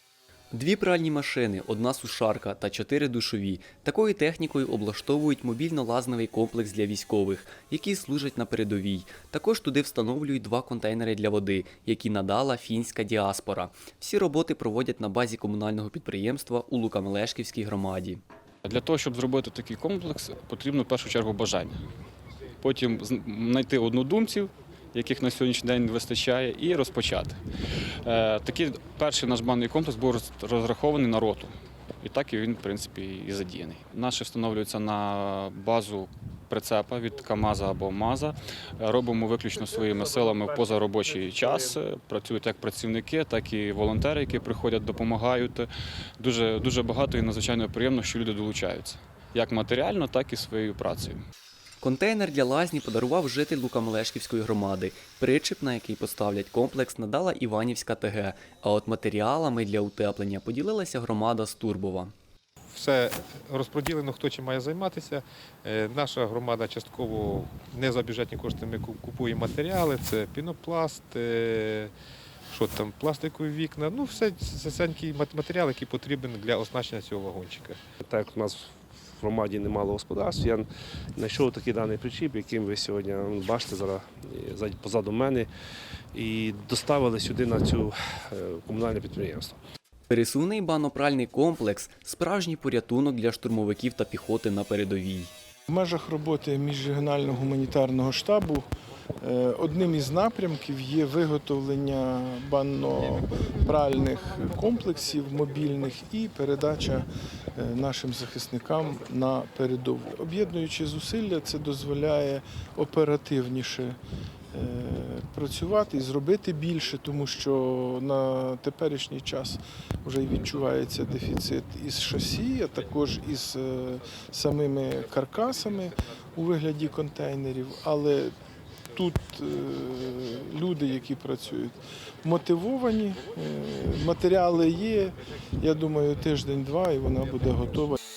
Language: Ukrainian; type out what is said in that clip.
Дві пральні машини, одна сушарка та чотири душові. Такою технікою облаштовують мобільно-лазновий комплекс для військових, які служать на передовій. Також туди встановлюють два контейнери для води, які надала фінська діаспора. Всі роботи проводять на базі комунального підприємства у Лукамелешківській громаді. Для того, щоб зробити такий комплекс, потрібно в першу чергу бажання. Потім знайти однодумців, яких на сьогоднішній день вистачає, і розпочати. Е, Такий перший наш банний комплекс був розрахований на роту. І так і він, в принципі, і задіяний. Наші встановлюються на базу прицепа від КАМАЗа або МАЗа. Робимо виключно своїми силами в позаробочий час. Працюють як працівники, так і волонтери, які приходять, допомагають. Дуже, дуже багато і надзвичайно приємно, що люди долучаються як матеріально, так і своєю працею. Контейнер для лазні подарував житель Лукамелешківської громади. Причеп, на який поставлять комплекс, надала Іванівська ТГ. А от матеріалами для утеплення поділилася громада з Турбова. Все розподілено, хто чим має займатися. Е, Наша громада частково не за бюджетні кошти ми ку- купує матеріали, це пінопласт, е, що там, пластикові вікна, ну все засенький матеріал, який потрібен для оснащення цього вагончика. Так як у нас громаді немало господарств, я знайшов такий даний причіп, яким ви сьогодні бачите зараз е, позаду мене, і доставили сюди на цю е, комунальне підприємство. Пересувний банопральний комплекс справжній порятунок для штурмовиків та піхоти на передовій. В межах роботи міжрегіонального гуманітарного штабу одним із напрямків є виготовлення банно-пральних комплексів мобільних і передача е, нашим захисникам на передову. Об'єднуючи зусилля, це дозволяє оперативніше е, працювати і зробити більше, тому що на теперішній час вже відчувається дефіцит із шасі, а також із е, самими каркасами у вигляді контейнерів. Але тут е, люди, які працюють, мотивовані, е, матеріали є. Я думаю, тиждень-два і вона буде готова.